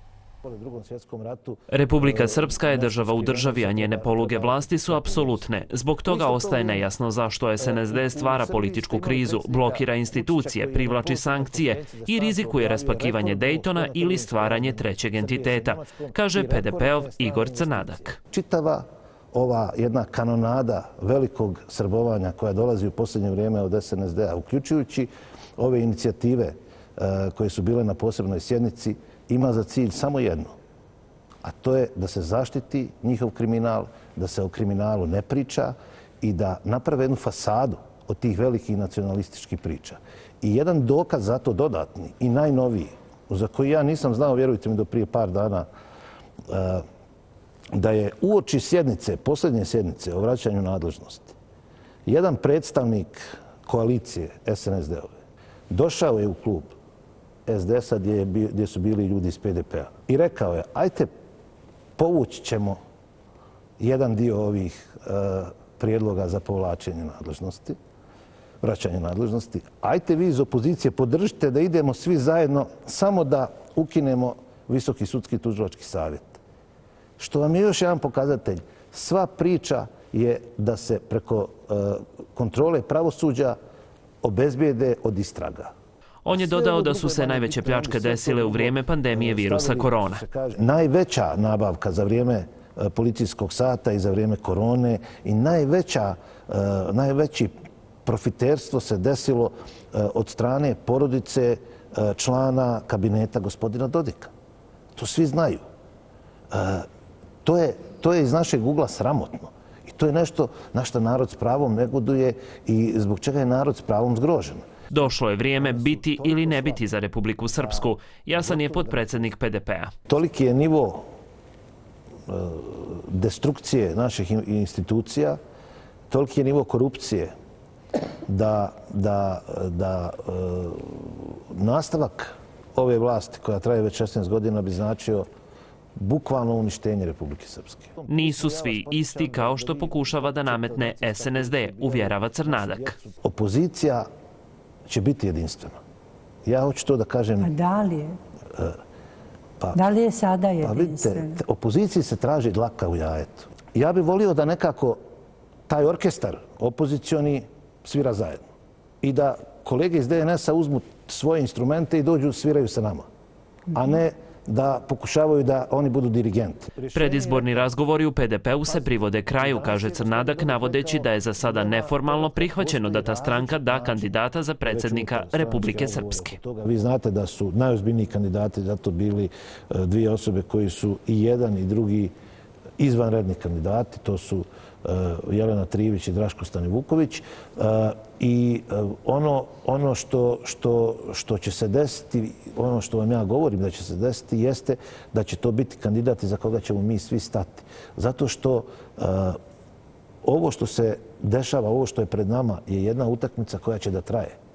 Republika Srpska je država u državi, a njene poluge vlasti su apsolutne. Zbog toga ostaje nejasno zašto SNSD stvara političku krizu, blokira institucije, privlači sankcije i rizikuje raspakivanje Dejtona ili stvaranje trećeg entiteta, kaže PDP-ov Igor Crnadak. Čitava ova jedna kanonada velikog srbovanja koja dolazi u posljednje vrijeme od SNSD-a, uključujući ove inicijative eh, koje su bile na posebnoj sjednici, ima za cilj samo jedno, a to je da se zaštiti njihov kriminal, da se o kriminalu ne priča i da naprave jednu fasadu od tih velikih nacionalističkih priča. I jedan dokaz za to dodatni i najnoviji, za koji ja nisam znao, vjerujte mi, do prije par dana, e, da je uoči sjednice, posljednje sjednice o vraćanju nadležnosti, jedan predstavnik koalicije SNSD-ove došao je u klub SDS-a gdje su bili ljudi iz PDP-a. I rekao je, ajte povući ćemo jedan dio ovih e, prijedloga za povlačenje nadležnosti, vraćanje nadležnosti. Ajte vi iz opozicije podržite da idemo svi zajedno samo da ukinemo Visoki sudski tužilački savjet. Što vam je još jedan pokazatelj, sva priča je da se preko e, kontrole pravosuđa obezbijede od istraga. On je dodao da su se najveće pljačke desile u vrijeme pandemije virusa korona. Najveća nabavka za vrijeme e, policijskog sata i za vrijeme korone i najveća, e, najveći profiterstvo se desilo e, od strane porodice člana kabineta gospodina Dodika. To svi znaju. To je, to je iz našeg ugla sramotno. I to je nešto na što narod s pravom negoduje i zbog čega je narod s pravom zgrožen. Došlo je vrijeme biti ili ne biti za Republiku Srpsku. Jasan je podpredsednik PDP-a. Toliki je nivo e, destrukcije naših institucija, toliki je nivo korupcije da, da, da e, nastavak ove vlasti koja traje već 16 godina bi značio bukvalno uništenje Republike Srpske. Nisu svi isti kao što pokušava da nametne SNSD, uvjerava Crnadak. Opozicija će biti jedinstveno. Ja hoću to da kažem... A da li je? E, pa, da li je sada jedinstveno? Pa vidite, opoziciji se traži dlaka u jajetu. Ja bih volio da nekako taj orkestar opozicioni svira zajedno. I da kolege iz DNS-a uzmu svoje instrumente i dođu sviraju sa nama. A ne da pokušavaju da oni budu dirigenti. Predizborni razgovori u PDP-u se privode kraju, kaže Crnadak, navodeći da je za sada neformalno prihvaćeno da ta stranka da kandidata za predsjednika Republike Srpske. Vi znate da su najozbiljniji kandidati zato bili e, dvije osobe koji su i jedan i drugi izvanredni kandidati. To su Eh, Jelena Trivić i Draško Stanivuković. Eh, I eh, ono, ono što, što, što će se desiti, ono što vam ja govorim da će se desiti, jeste da će to biti kandidati za koga ćemo mi svi stati. Zato što ovo što se dešava, ovo što je pred nama, je jedna utakmica koja će da traje.